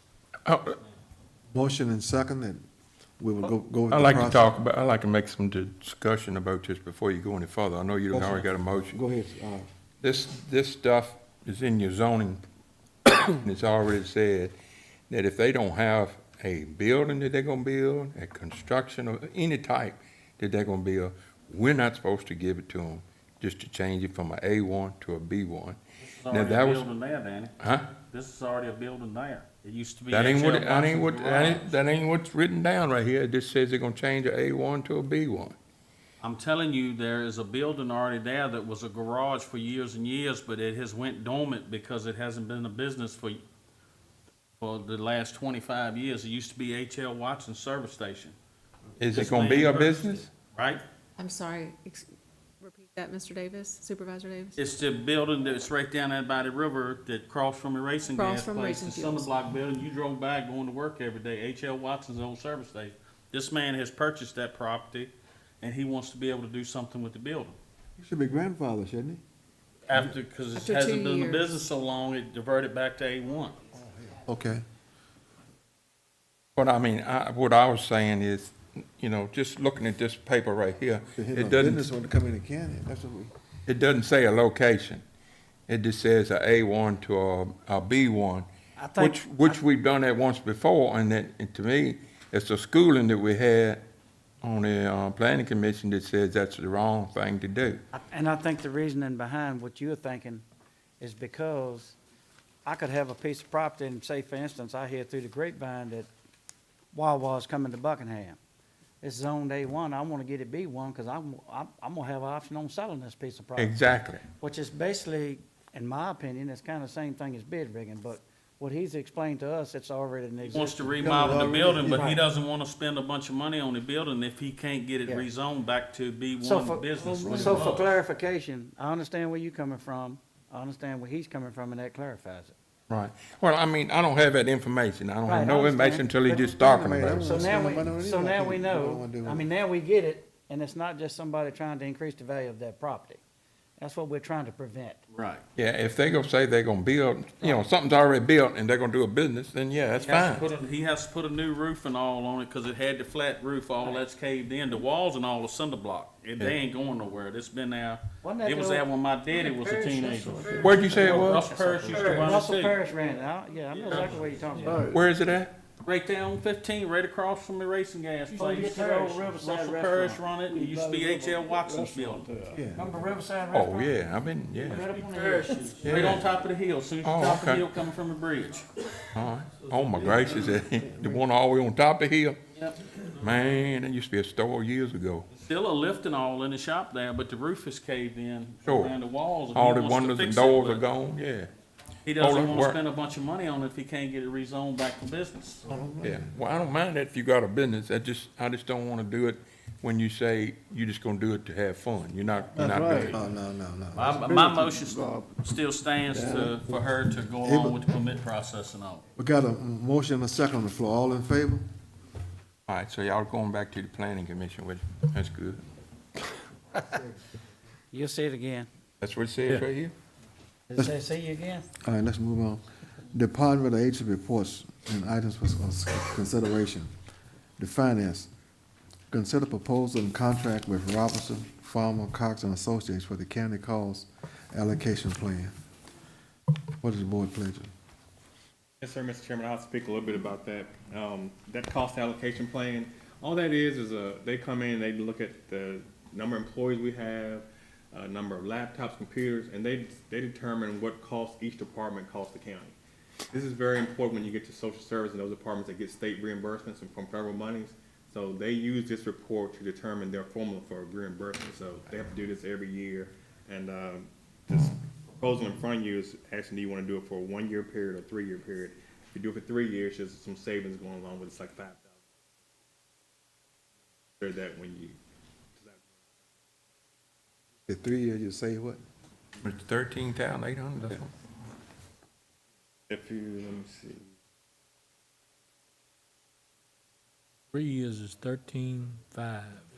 I- Motion and second, and we will go, go with Oh, I'd the like to process. talk about, I'd like to make some discussion about this before you go any further. I know you done Yes, sir. already got a motion. Go ahead, uh, This, this stuff is in your zoning, and it's already said that if they don't have a building that they're gonna build, a construction of any type that they're gonna build, we're not supposed to give it to them, just to change it from a A one to a B one. It's Now, already that a was, building there, Danny. huh? This is already a building there. It used to be. That ain't H.L. what, that ain't what, Watson's that ain't, Garage. that ain't what's written down right here. It just says they're gonna change a A one to a B one. I'm telling you, there is a building already there that was a garage for years and years, but it has went dormant because it hasn't been a business for, for the last twenty-five years. It used to be H.L. Watson Service Station, Is it Just gonna be land a purchase. business? right? I'm sorry, ex- repeat that, Mr. Davis, Supervisor Davis? It's the building that's right down there by the river that crossed from the racing Across gas from place. Racing The summer Fuels. block building, you drove by going to work every day, H.L. Watson's old service station. This man has purchased that property and he wants to be able to do something with the building. he should be grandfather, shouldn't he? After, because it After two hasn't been in years. business so long, it diverted back to A one. Okay, But I mean, I, what I was saying is, you know, just looking at this paper right here, So his it doesn't, business want to come in and can it, that's what we, it doesn't say a location. It just says a A one to a, a B one, I think- which, which we've done that once before, and that, and to me, it's the schooling that we had on the, uh, planning commission that says that's the wrong thing to do. I- And I think the reasoning behind what you're thinking is because I could have a piece of property and say, for instance, I hear through the grapevine that Wawa's coming to Buckingham. It's zoned A1, I want to get it B1 because I'm, I'm, I'm going to have an option on selling this piece of property. Exactly. Which is basically, in my opinion, it's kind of the same thing as bid rigging, but what he's explained to us, it's already an He Wants existing. to remodel the already- building, but he Right. doesn't want to spend a bunch of money on the building if he can't get it Yeah. rezoned back to B So for- one business. when it So for was. clarification, I understand where you're coming from, I understand where he's coming from, and that clarifies it. Right. Well, I mean, I don't have that information. I don't Right, I have no understand. information until he But- just Wait a talking minute, about I it. So Well, now see, nobody we, knows so about now that. we They don't know, wanna do I it. mean, now we get it, and it's not just somebody trying to increase the value of that property. That's what we're trying to prevent. Right. Yeah, if they gonna say they're gonna build, you know, something's already built and they're gonna do a business, then yeah, that's He has to fine. put a- He has to put a new roof and all on it, cause it had the flat roof, all that's caved in, the walls and all are cinder block. It, they ain't going nowhere, it's been there, Wasn't that it was the there old- when my daddy was a Parish, that's teenager. what- Where'd you say it was? Russell Parish used to run it Russell too, Parish ran it, I- yeah, I know exactly what you're talking about. Where is it at? right there on fifteen, right across from the racing gas Used to be place. the old Russell Riverside Parish restaurant. run it, it used to be H L Watson's building, yeah. Remember Riverside Oh, Restaurant? yeah, I've been, yeah, Right up on the hill. right on top of the hill, soon as you Oh, top of the okay. hill coming from the bridge. all right. Oh, my gracious, the one all the way on top of the hill? Yep. Man, that used to be a store years ago. Still a lift and all in the shop there, but the roof is caved in, Sure. around the walls. and he All the wants to windows and fix it, doors but- are gone, yeah, Oh, He doesn't that want to work. spend a bunch of money on it if he can't get it rezoned back to business. yeah. Well, I don't mind that if you got a business, I just, I just don't wanna do it when you say you're just gonna do it to have fun. You're not, you're not doing it. No, no, no, no. My, my motion still stands to, for her to go along with the permit process and all. We got a motion and a second on the floor, all in favor? All right, so y'all going back to the planning commission, which, that's good. You'll see it again. That's what it says right here? Does it say see you again? All right, let's move on. Department of agency reports and items for consideration. The finance, consider proposal and contract with Robinson, Farmer, Cox and Associates for the county cost allocation plan. What is the board pleasure? Yes, sir, Mr. Chairman, I'll speak a little bit about that. Um, that cost allocation plan, all that is, is a, they come in, they look at the number of employees we have, uh, number of laptops, computers, and they, they determine what costs each department costs the county. This is very important when you get to social service and those departments that get state reimbursements and from federal monies. So they use this report to determine their formula for reimbursement, so they have to do this every year. And, um, this proposal in front of you is asking, do you wanna do it for a one-year period or three-year period? If you do it for three years, there's some savings going along with it, it's like five thousand. Heard that when you, The three years, you say what? It's thirteen thousand eight hundred, if you, let me see, Three years is thirteen five.